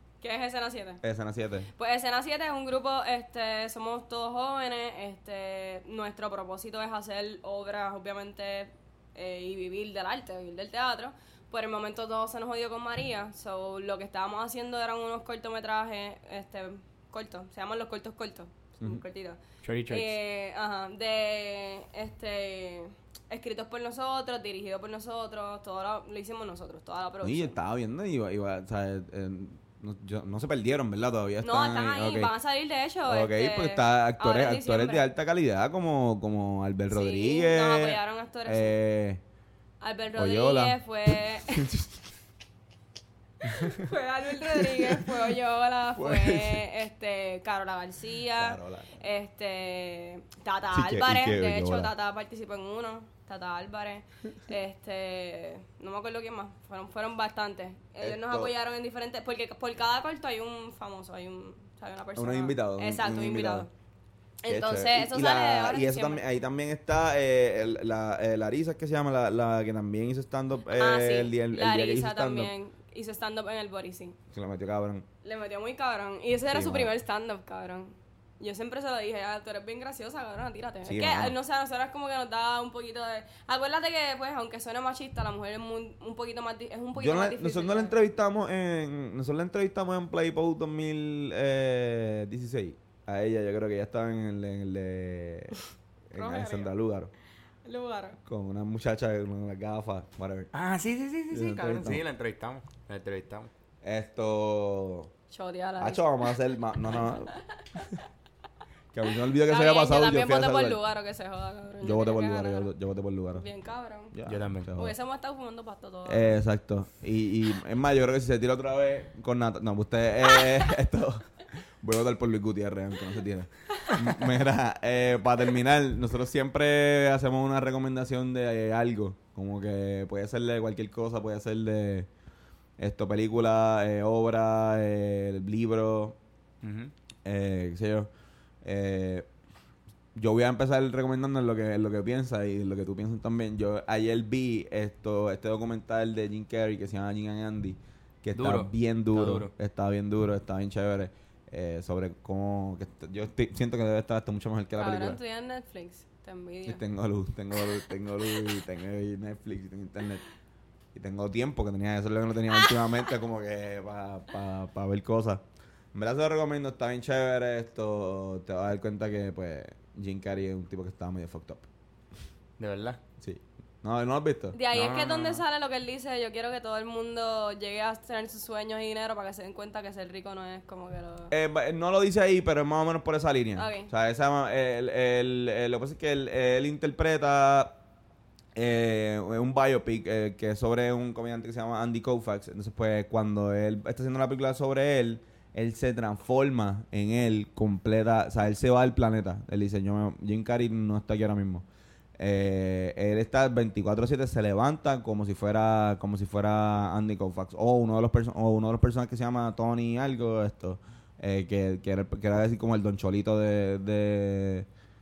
¿Qué es Escena 7? escena 7. Pues Escena 7 es un grupo, este, somos todos jóvenes, este, nuestro propósito es hacer obras, obviamente, eh, y vivir del arte, vivir del teatro. Por el momento todo se nos jodió con María, so, lo que estábamos haciendo eran unos cortometrajes, este, cortos, se llaman los cortos cortos, cortitos. Shorty Shorts. Eh, ajá, de este escritos por nosotros, dirigidos por nosotros, todo lo, lo hicimos nosotros, toda la Y producción. estaba viendo y iba, iba, o sea, eh, eh, no, yo- no se perdieron, ¿verdad? Todavía están No, están ahí, ok. van a salir de hecho. Ok, este, pues está actores, ahora en actores de diciembre. alta calidad como, como Albert Sí, Rodríguez. nos apoyaron actores, sí. eh, Albert Oyola. Rodríguez fue. fue Albert Rodríguez, fue Oyola, Pues- fue este Carola García, Carola. este Tata Sí, que- y Álvarez, que de hecho Oyola. Tata participó en uno, Tata Álvarez, este no me acuerdo quién más, fueron, fueron bastantes. Ellos nos Esto- apoyaron en diferentes, porque por cada corto hay un famoso, hay un, hay una persona. invitado, un- Exacto, un un, invitado. invitado. Qué chévere. Entonces, este, Y- eso y sale la- ahora en Y eso diciembre. también, ahí también está eh, el- la, eh, Larisa, que se llama, la, la que también hizo stand-up eh, Ah, sí. el, día- el- el Larisa día que hizo stand-up. también hizo stand-up en el Body, sí. Se la metió cabrón. Le metió muy cabrón. Y ese era Sí, su mano. primer stand-up, cabrón. Yo siempre se lo dije, ah, tú eres bien graciosa, cabrón, tírate. Sí, es que, mano. no sé, a nosotras como que nos da un poquito de... Acuérdate que, pues, aunque suene machista, la mujer es muy- un poquito más... di- Es un poquito Yo no más la- difícil. nosotros no la de- entrevistamos en nosotros la entrevistamos en Playboy 2016 a ella yo creo que ya estaba en el, en el de en Rogerio. Alexandra Lúgaro Lugar. con una muchacha con las gafas whatever Ah, sí, sí, sí, sí, Y sí, la cabrón. entrevistamos. Sí, la entrevistamos. La entrevistamos. esto Chotea la... Ah, Hacho, vamos a hacer ma- no no no. Que a mí se me olvidó que Está eso había bien, pasado. Yo Yo, también fui a voté por saludar. lugar o que se joda, cabrón. Yo voté por quería que lugar, yo, ganara. yo voté por lugar. Bien, Pues, cabrón. Ya, Yo también. se joda. Hubiésemos estado fumando pasto todo. Eh, exacto. Y, y es más, yo creo que si se tira otra vez con Nata. No, usted. eh, esto. Voy a votar por Luis Gutiérrez, aunque no se tiene. Mira, eh, para terminar, nosotros siempre hacemos una recomendación de eh, algo. Como que puede ser de cualquier cosa, puede ser de esto, película, eh, obra, eh, libro, Ujú. eh, qué sé yo. Eh, yo voy a empezar recomendando en lo que, en lo que piensa y en lo que tú piensas también. Yo ayer vi esto, este documental de Jim Carrey que se llama Jim and Andy, que está Duro. bien duro, está Está duro. bien duro, está bien chévere. eh, sobre cómo que est- yo estoy- siento que debe estar hasta mucho mejor que la Ahora película. Este, estoy en Netflix. Te Y envidio. tengo luz, tengo luz, tengo luz, y tengo Netflix, y tengo internet. Y tengo tiempo que tenía, eso es lo que no tenía últimamente, como que para pa, pa ver cosas. En verdad se lo recomiendo, está bien chévere esto. Te vas a dar cuenta que, pues, Jim Carrey es un tipo que estaba medio fucked up. De verdad. Sí. No, ¿no lo has visto? De ahí No, es que no, es no, donde no. sale lo que él dice, yo quiero que todo el mundo llegue a tener sus sueños y dinero para que se den cuenta que ser rico no es como que lo... Eh, ba- no lo dice ahí, pero es más o menos por esa línea. Ok. O sea, esa, ma- el- el- el- lo que pasa es que él, él interpreta eh, un biopic eh, que es sobre un comediante que se llama Andy Koufax. Entonces, pues, cuando él está haciendo la película sobre él, él se transforma en él completa. O sea, él se va del planeta. Él dice, yo me- Jim Carrey no está aquí ahora mismo. Eh, él está 24/7 se levanta como si fuera como si fuera Andy Koufax o uno de los perso- o uno de los personas que se llama Tony algo esto eh, que, que, era, que era decir como el don cholito de, de